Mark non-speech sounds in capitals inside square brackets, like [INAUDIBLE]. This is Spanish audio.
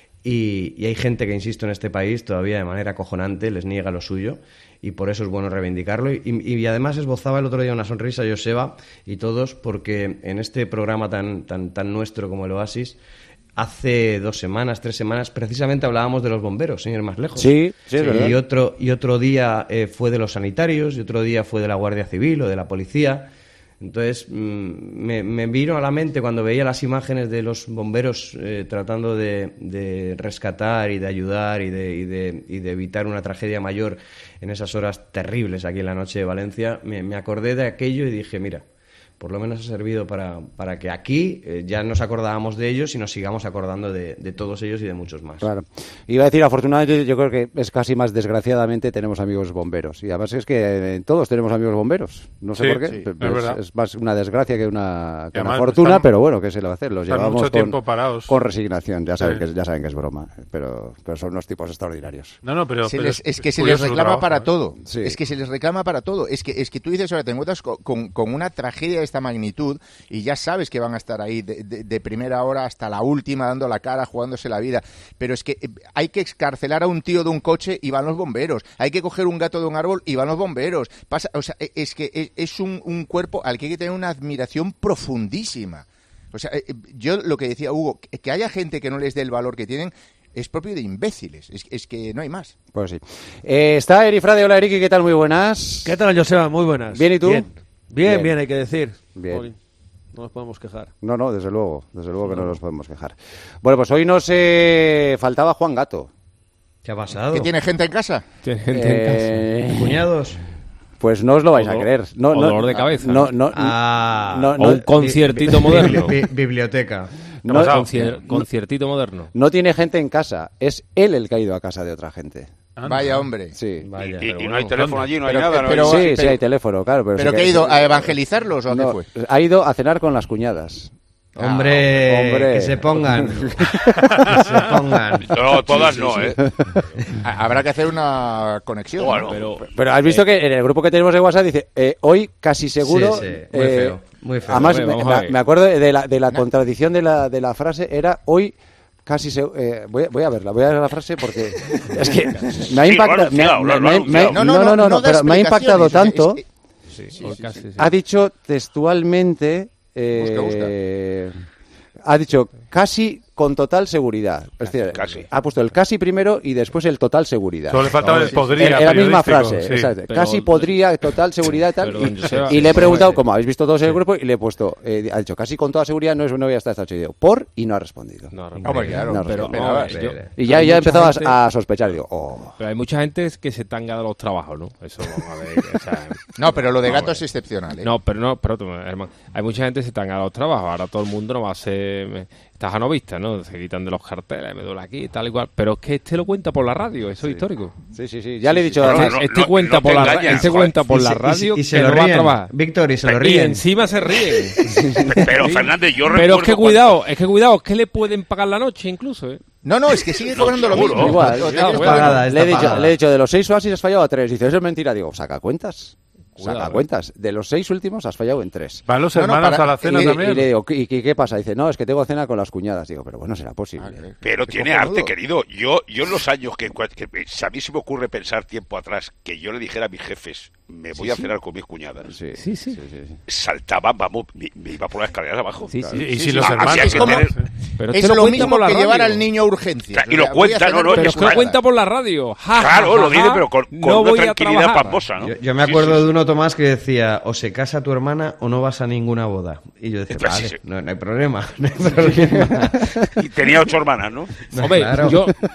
Y, y hay gente que, insisto, en este país todavía de manera acojonante les niega lo suyo y por eso es bueno reivindicarlo. Y, y- y además esbozaba el otro día una sonrisa Joseba y todos porque en este programa tan, tan, tan nuestro como el Oasis, hace dos semanas, tres semanas, precisamente hablábamos de los bomberos, señor más lejos. Sí, sí, es verdad. Y otro, y otro día eh, fue de los sanitarios y otro día fue de la Guardia Civil o de la policía. Entonces mm, me, me vino a la mente cuando veía las imágenes de los bomberos eh, tratando de, de rescatar y de ayudar y de, y de- y de evitar una tragedia mayor en esas horas terribles aquí en la noche de Valencia, me, me acordé de aquello y dije, mira, por lo menos ha servido para, para que aquí eh, ya nos acordábamos de ellos y nos sigamos acordando de, de todos ellos y de muchos más. Claro. Iba a decir, afortunadamente, yo creo que es casi más desgraciadamente tenemos amigos bomberos. Y además es que eh, todos tenemos amigos bomberos. No sé Sí, por qué. sí, es pero es, verdad. es más una desgracia que una, que una además fortuna, están- pero bueno, ¿qué se le va a hacer? Los están llevamos mucho con, tiempo parados. con resignación. Ya saben, Sí. que, ya saben que es broma, pero, pero son unos tipos extraordinarios. No, no, pero, Se pero les- es que se les curioso su reclama trabajo, para ¿eh? todo. Es que se les reclama para todo. Es que, es que tú dices, ahora te encuentras co- con, con una tragedia de esta magnitud y ya sabes que van a estar ahí de, de- de primera hora hasta la última, dando la cara, jugándose la vida. Pero es que eh, hay que excarcelar a un tío de un coche y van los bomberos. Hay que coger un gato de un árbol y van los bomberos. Pasa, o sea, e- es que es, es un, un cuerpo al que hay que tener una admiración profundísima. O sea, eh, eh, yo lo que decía Hugo, que que haya gente que no les dé el valor que tienen, es propio de imbéciles. Es- es que no hay más. Pues sí. Eh, está Erifrade. Hola, Eriki, ¿qué tal? Muy buenas. ¿Qué tal, Joseba? Muy buenas. ¿Bien y tú? Bien, bien, Bien. bien, hay que decir. Bien. Jolín, No nos podemos quejar. No, no, desde luego, desde luego que no nos podemos quejar. Bueno, pues hoy nos eh, faltaba Juan Gato. ¿Qué ha pasado? ¿Que tiene gente en casa? Tiene Eh, [LAUGHS] Cuñados. Pues no os lo vais a Odor- creer. No, no, odor de cabeza. No, no, Ah, no, o no- un conciertito moderno. Bi- biblioteca. No, No, concier- no. conciertito moderno. No tiene gente en casa. Es él el que ha ido a casa de otra gente. Ah, Vaya hombre. Sí. Vaya, Y- y pero no hay bueno. teléfono allí, no hay nada, no hay- sí, Eh, pero- sí hay teléfono, claro. Pero, ¿Pero sí qué ha ido? ¿A evangelizarlos o a qué No, fue? Ha ido a cenar con las cuñadas. Ah, Hombre, Hombre. que se [LAUGHS] pongan. que se pongan. [LAUGHS] No, todas no, ¿eh? [LAUGHS] Ha- Habrá que hacer una conexión. ¿no? Bueno, eh, Pero has visto que en el grupo que tenemos de WhatsApp dice, eh, hoy casi seguro... Sí, sí, muy eh, feo, muy feo. Además, Hombre, me, vamos a me- ver. me acuerdo de la, de la contradicción de la, de la frase, era hoy casi seguro... voy, a- voy a verla, voy a ver la frase [LAUGHS] porque es que me ha Sí, lo ha impactado... me ha- anunciado, lo ha me ha- me ha- anunciado. No, No, no, no, no, no, no, no da pero me ha impactado explicaciones, es tanto... que- Sí, o casi, sí. Ha dicho textualmente... eh, ha dicho casi con total seguridad. Es decir, Ha puesto el casi primero y después el total seguridad. Solo le faltaba el podría Era la misma periodístico, frase. sí. exacto. Pero- casi podría, total seguridad. Tal, Perdón, y, [LAUGHS] Joseba, y sí, le he sí, preguntado, sí. como habéis visto todos en el grupo, y le he puesto, eh, ha dicho casi con toda seguridad, no es no voy a estar esta noche. Y digo, por y no ha respondido. No, Hombre, claro, ha pero- respondido. pero- Hombre, yo- eh. y ya, hay ya mucha empezaba gente- a sospechar. Digo, oh. Pero hay mucha gente que se tanga de los trabajos, ¿no? Eso, vamos a ver. o sea, [LAUGHS] No, pero lo de vamos a gato ver. es excepcional, ¿eh? No, pero no, pero tú, hermano, hay mucha gente que se tanga de los trabajos. Ahora todo el mundo no va a ser. Estás a novista, ¿no? Se quitan de los carteles, me duele aquí, tal y cual. Pero es que este lo cuenta por la radio, eso es histórico. Sí, sí, sí. Ya le he dicho a Este, Dani- este no, cuenta no por te la ra- engañas, este joder. cuenta por Y la se- y se- radio y se que lo no va a ríen, trabajar. Víctor, y se lo Y ríen. encima [LAUGHS] se ríen. Pero, Sí. Fernández, yo Pero es recuerdo que cuando- cuidado, es que cuidado, es que le pueden pagar la noche incluso, ¿eh? No, no, es que sigue cobrando lo seguro. mismo. Igual, Lo igual, tienes igual. pagado. Pagada, le, he está dicho, pagada. le he dicho, de los seis oasis has fallado a tres. Dice, eso es mentira. Digo, saca cuentas. Saca Cuidado, eh. cuentas. De los seis últimos has fallado en tres. ¿Van los hermanos a la cena y, le- también? Y le digo, ¿y qué, qué pasa? Dice, no, es que tengo cena con las cuñadas. Digo, pero bueno, será Ah, posible. Pero tiene cojonudo. arte, querido. Yo, yo en los años que, cua- que- si a mí se me ocurre pensar tiempo atrás que yo le dijera a mis jefes, me voy Sí, a sí. cenar con mis cuñadas. Sí, sí. Saltaba, vamos, me, me iba por las escaleras abajo. Sí, sí. Claro. Y si los Ah, hermanos- había que ¿Cómo? tener- Pero es este lo lo cuenta mismo por la que radio. llevar al niño a urgencias. Y lo O sea, voy a cuenta, cenar no, no, con Pero es es que lo una- cuenta por la radio. Ja, Claro, ja, lo ja, dice, ja. pero con- con No una voy a tranquilidad trabajar. pasmosa, ¿no? Yo, yo me acuerdo de uno, Tomás, que decía, o se casa tu hermana o no vas a ninguna boda. Y yo decía, Pero Pues sí, vale, sí. no, no hay problema, [LAUGHS] no hay problema. Y tenía ocho hermanas, ¿no? No, Hombre, claro. yo